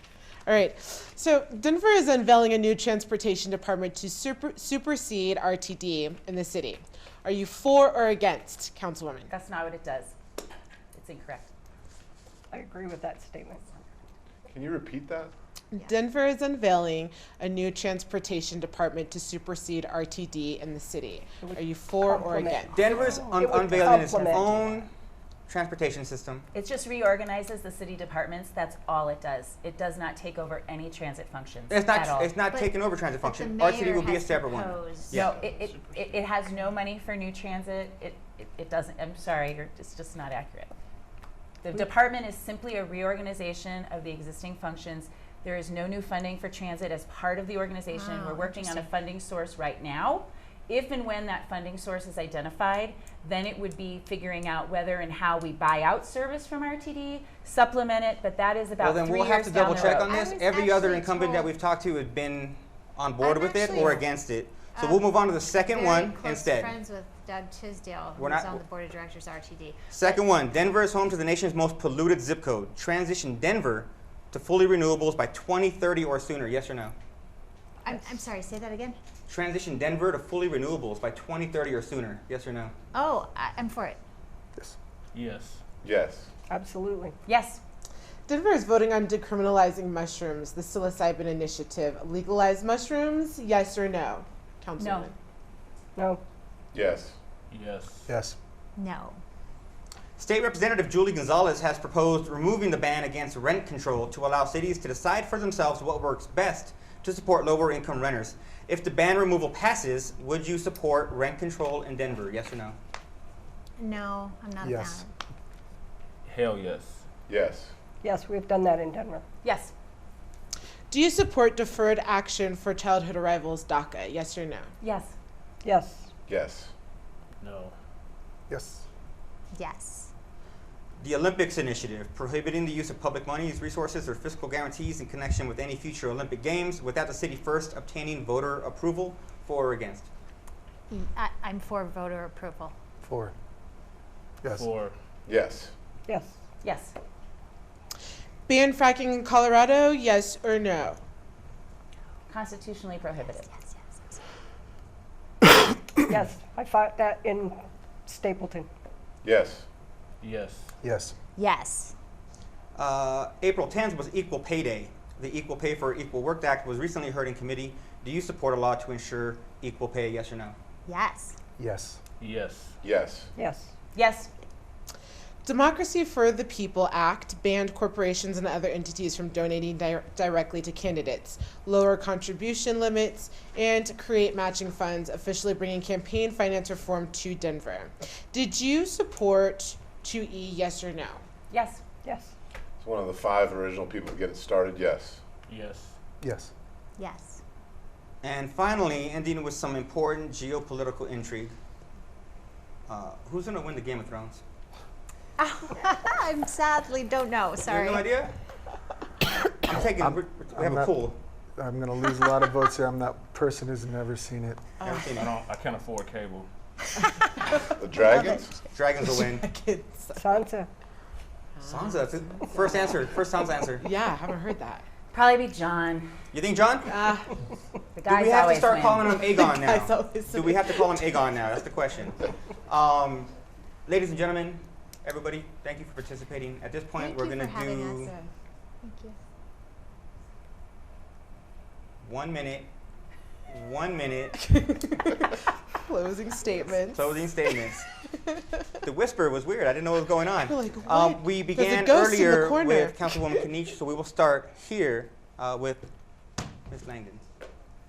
All right. So Denver is unveiling a new transportation department to super, supersede RTD in the city. Are you for or against, Councilwoman? That's not what it does. It's incorrect. I agree with that statement. Can you repeat that? Denver is unveiling a new transportation department to supersede RTD in the city. Are you for or complement. against? Denver's un- It would unveiling its complement. own transportation system. It just reorganizes the city departments. That's all it does. It does not take over any transit functions It's at not, all. it's not But- taking over transit But the function. Our city mayor will be a has separate one. proposed- Yeah. no, it, it, it, it has no money for new transit. It, it, it doesn't. I'm sorry, you're, it's just not accurate. The department is simply a reorganization of the existing functions. There is no new funding for transit as part of the organization. Wow, We're working on a interesting. funding source right now. If and when that funding source is identified, then it would be figuring out whether and how we buy out service from RTD, supplement it, but that is Well, about then three we'll have years to down double the check road. on this. I was Every other actually incumbent that told- we've talked to has been on board I'm with it actually, or against it. So um, we'll move on to the second very one close instead. friends with Doug Tisdale, We're who's not- on the board of directors of RTD. Second one, Denver is home to the nation's most polluted zip code. Transition Denver to fully renewables by 2030 or sooner, yes or no? I'm, I'm sorry, say that again? Transition Denver to fully renewables by 2030 or sooner, yes or no? Oh, I, I'm for it. Yes. Yes. Absolutely. Yes. Denver is voting on decriminalizing mushrooms, the psilocybin initiative. Legalize mushrooms, yes or no? Councilwoman. No. Yes. Yes. Yes. No. State Representative Julie Gonzalez has proposed removing the ban against rent control to allow cities to decide for themselves what works best to support lower income renters. If the ban removal passes, would you support rent control in Denver? Yes or no? No, I'm not a Yes. fan. Hell yes. Yes. Yes, we have done that in Denver. Yes. Do you support deferred action for childhood arrivals, DACA, yes or no? Yes. Yes. Yes. No. Yes. Yes. The Olympics Initiative, prohibiting the use of public monies, resources, or fiscal guarantees in connection with any future Olympic Games without the city first obtaining voter approval for or against. E- I, am for voter approval. Four. Yes. Four. Yes. Yes. Yes. Ban fracking in Colorado, yes or no? Constitutionally prohibited. Yes, yes, yes. yes. I fought that in Stapleton. Yes. Yes. Yes. Yes. Uh, April 10th was Equal Pay Day. The Equal Pay for Equal Work Act was recently heard in committee. Do you support a law to ensure equal pay, yes or no? Yes. Yes. Yes. Yes. Yes. Yes. Democracy for the People Act banned corporations and other entities from donating di- directly to candidates, lower contribution limits, and create matching funds, officially bringing campaign finance reform to Denver. Did you support 2E, yes or no? Yes. Yes. It's one of the five original people to get it started. Yes. Yes. Yes. Yes. And finally, ending with some important geopolitical intrigue. Uh, who's going to win the Game of Thrones? I'm sadly don't know. Sorry. You have no idea? I'm taking, I'm- we're- we I'm have a not- pool. I'm gonna lose a lot of votes here. I'm that person who's never seen it. Haven't seen I it. don't. I can't afford cable. The dragons? Dragons will win. Kids. Sansa. Sansa, that's it. first answer, first Sansa answer. Yeah, I haven't heard that. Probably be John. You think, John? Uh, Do The guys we have to always start win. calling him Aegon now? Guys always Do we have to call him Aegon now? That's the question. Um, ladies and gentlemen, everybody, thank you for participating. At this point, Thank we're you going to for having do us. Thank you. one minute, one minute Closing statements. closing statements. the whisper was weird. I didn't know what was going on. We're like, Um, what? we There's a began ghost in the earlier corner. with Councilwoman Kanish, so we will start here uh, with Ms. Langdon.